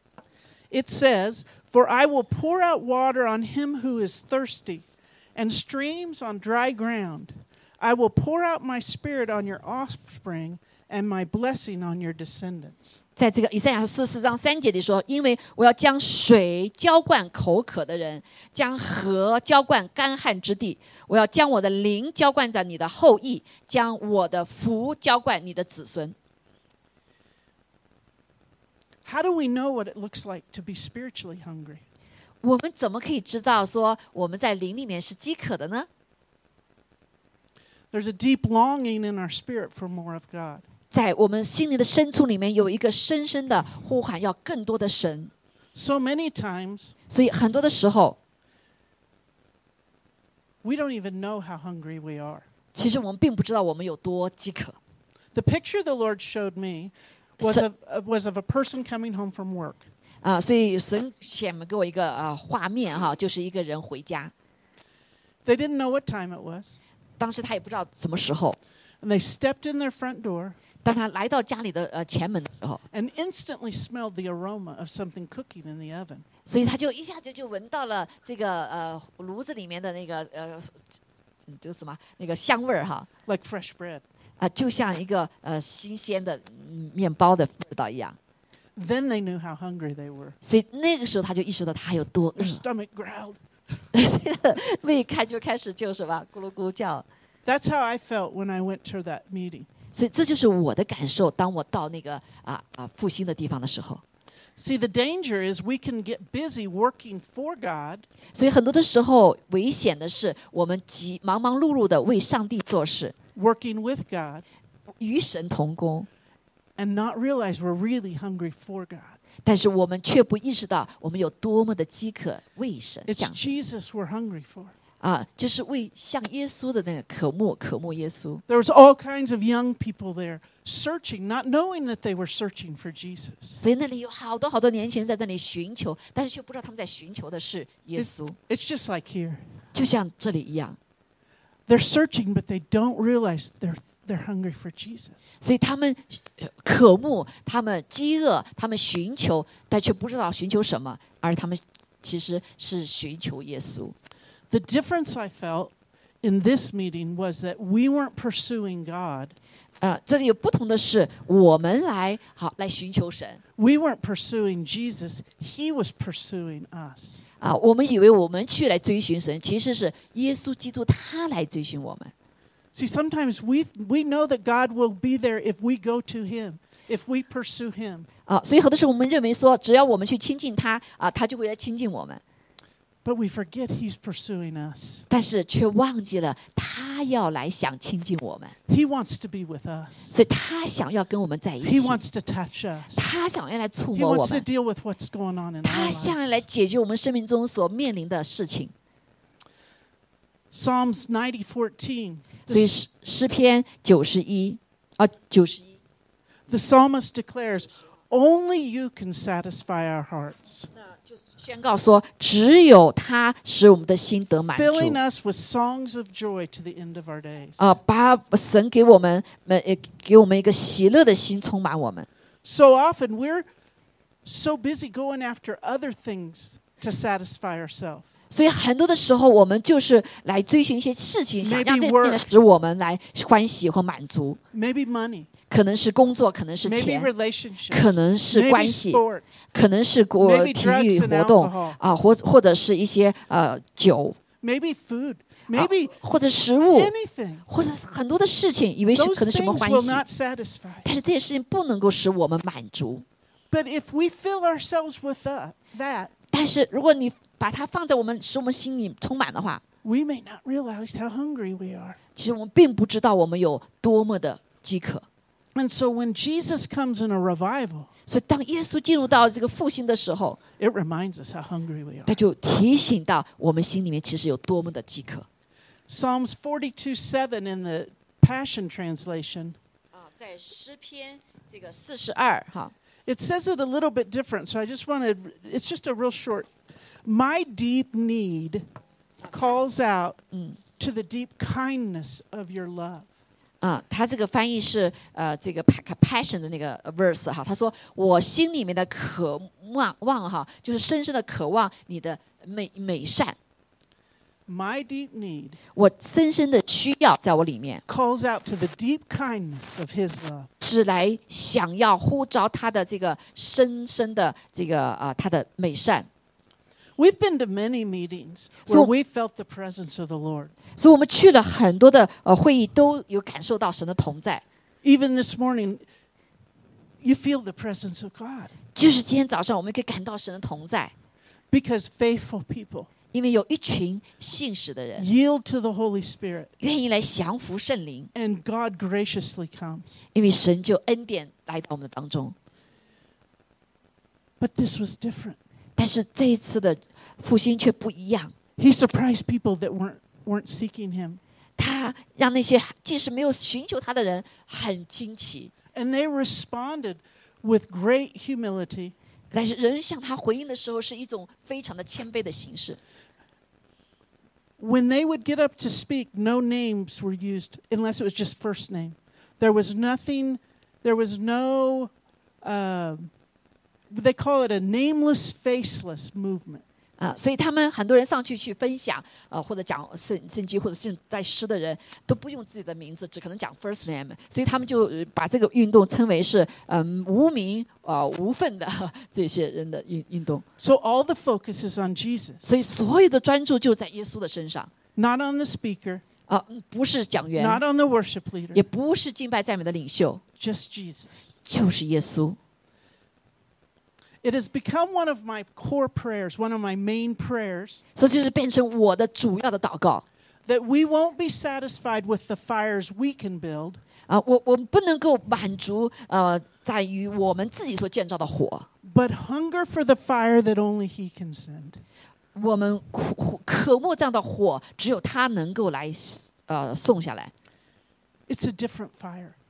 It says, For I will pour out water on him who is thirsty, and streams on dry ground. I will pour out my spirit on your offspring, and my blessing on your descendants. 在这个以赛亚四十章三节里说：“因为我要将水浇灌口渴的人，将河浇灌干旱之地。我要将我的灵浇灌在你的后裔，将我的福浇灌你的子孙。 How do we know what it looks like to be spiritually hungry? ”我们怎么可以知道说我们在灵里面是饥渴的呢？ There's a deep longing in our spirit for more of God. 在我们心灵的深处里面有一个深深的呼喊，要更多的神。 So many times, 所以很多的时候， we don't even know how hungry we are. 其实我们并不知道我们有多饥渴。 The picture the Lord showed me was, So- of, of- was of a person coming home from work. 啊，所以神显给我一个啊画面哈，就是一个人回家， They didn't know what time it was. 当时他也不知道什么时候， And they stepped in their front door 当他来到家里的呃前门的时候， and instantly smelled the aroma of something cooking in the oven. 所以他就一下子就闻到了这个呃炉子里面的那个呃嗯这个什么那个香味儿哈 Like fresh bread. 啊、就像一个呃新鲜的嗯面包的味道一样， Then they knew how hungry they were. 所以那个时候他就意识到他有多饿 Their，stomach growled. 胃开就开始就什么咕噜咕噜叫， That's how I felt when I went to that meeting. 所以这就是我的感受。当我到那个啊啊复兴的地方的时候， See, the danger is we can get busy working for God 所以很多的时候，危险的是我们急忙忙碌碌的为上帝做事， working with God 与神同工， and not realize we're really hungry for God. 但是我们却不意识到我们有多么的饥渴为神 It's 想 Jesus we're hungry for. 啊，就是为像耶稣的那个渴慕，渴慕耶稣。 There was all kinds of young people there searching, not knowing that they were searching for Jesus. 所以那里有好多好多年轻人在那里寻求，但是却不知道他们在寻求的是耶稣， It's just like here. 就像这里一样。 They're searching, but they don't realize they're, they're hungry for Jesus. 所以他们呃渴慕，他们饥饿，他们寻求，但却不知道寻求什么，而他们其实是寻求耶稣。 The difference I felt in this meeting was that we weren't pursuing God, 呃，这里有不同的是，我们来好来寻求神 we weren't pursuing Jesus, He was pursuing us. 啊。我们以为我们去来追寻神，其实是耶稣基督他来追寻我们。 See, sometimes we, we know that God will be there if we go to Him, if we pursue Him, 啊，所以很多时候我们认为说，只要我们去亲近他啊，他就会来亲近我们， but we forget He's pursuing us. 但是却忘记了他要来想亲近我们， He wants to be with us, 所以他想要跟我们在一 He 起， wants to touch us, 他想要来触 He 摸我 wants to 们， deal with what's going on in our 他想要来 lives. 解决我们生命中所面临的事情。 Psalms 90 14. 所以诗诗篇九十一啊，九十一。 The psalmist declares, Only you can satisfy our hearts, 宣告说，只有他使我们的心得满足， filling us with songs of joy to the end of our days. 啊、把神给我们们呃给我们一个喜乐的心充满我们。 So often we're so busy going after other things to satisfy ourselves. 所以很多的时候，我们就是来追寻一些事情，想让这件事情使我们来欢喜或满足， maybe money, 可能是工作，可能是 maybe 钱， relationships, 可能是 maybe 关系， sports, 可能是国 maybe 体 drugs 育 and 活动 alcohol, 啊，或或者是一些呃酒， maybe food, maybe 或者食物， anything. 或者是很多的事情，以为是 Those 可能什么 things 欢 will 喜， not satisfy. 但是这些事情不能够使我们满足。 But if we fill ourselves with that, that 但是如果你把它放在我们使我们心里充满的话， we may not realize how hungry we are. 其实我们并不知道我们有多么的饥渴。 And so when Jesus comes in a revival, 所以，当耶稣进入到这个复兴的时候， it reminds us how hungry we are. 他就提醒到我们心里面其实有多么的饥渴。 Psalms 42 7 in the Passion Translation, 啊，在诗篇这个四十二哈， it says it a little bit different. So I just wanted, it's just a real short. My deep need calls out to the deep kindness of your love. 啊，他这个翻译是呃这个 pa- passion 的那个呃 verse 哈，他说我心里面的渴望望哈，就是深深的渴望你的美美善， My deep need 我深深的需要在我里面， calls out to the deep kindness of his love. 是来想要呼召他的这个深深的这个啊、呃他的美善。 We've been to many meetings So- where we felt the presence of the Lord. 所以我们去了很多的呃会议，都有感受到神的同在。 Even this morning, you feel the presence of God 就是今天早上，我们可以感到神的同在， because faithful people 因为有一群信使的人 yield to the Holy Spirit 愿意来降服圣灵， and God graciously comes. 因为神就恩典来到我们的当中。 But this was different. 但是这一次的复兴却不一样， He surprised people that weren't, weren't seeking Him, 他让那些即使没有寻求他的人很惊奇， and they responded with great humility. 但是人向他回应的时候是一种非常的谦卑的形式。 When they would get up to speak, no names were used unless it was just first name. There was nothing, there was no, um they call it a nameless, faceless movement. 啊，所以他们很多人上去去分享，呃，或者讲圣圣经，或者是在诗的人都不用自己的名字，只可能讲 first name，所以他们就呃把这个运动称为是嗯无名呃无份的 这些人的运运动， So all the focus is on Jesus, 所以所有的专注就在耶稣的身上 not on the speaker, 啊、嗯不是讲员， not on the worship leader, 也不是敬拜赞美的领袖， just Jesus. 就是耶稣。 It has become one of my core prayers, one of my main prayers, 所以这就是变成我的主要的祷告 that we won't be satisfied with the fires we can build, 啊、我我们不能够满足呃在于我们自己所建造的火。 but hunger for the fire that only He can send. 我们苦苦渴慕这样的火，只有他能够来呃送下来， It's a different fire.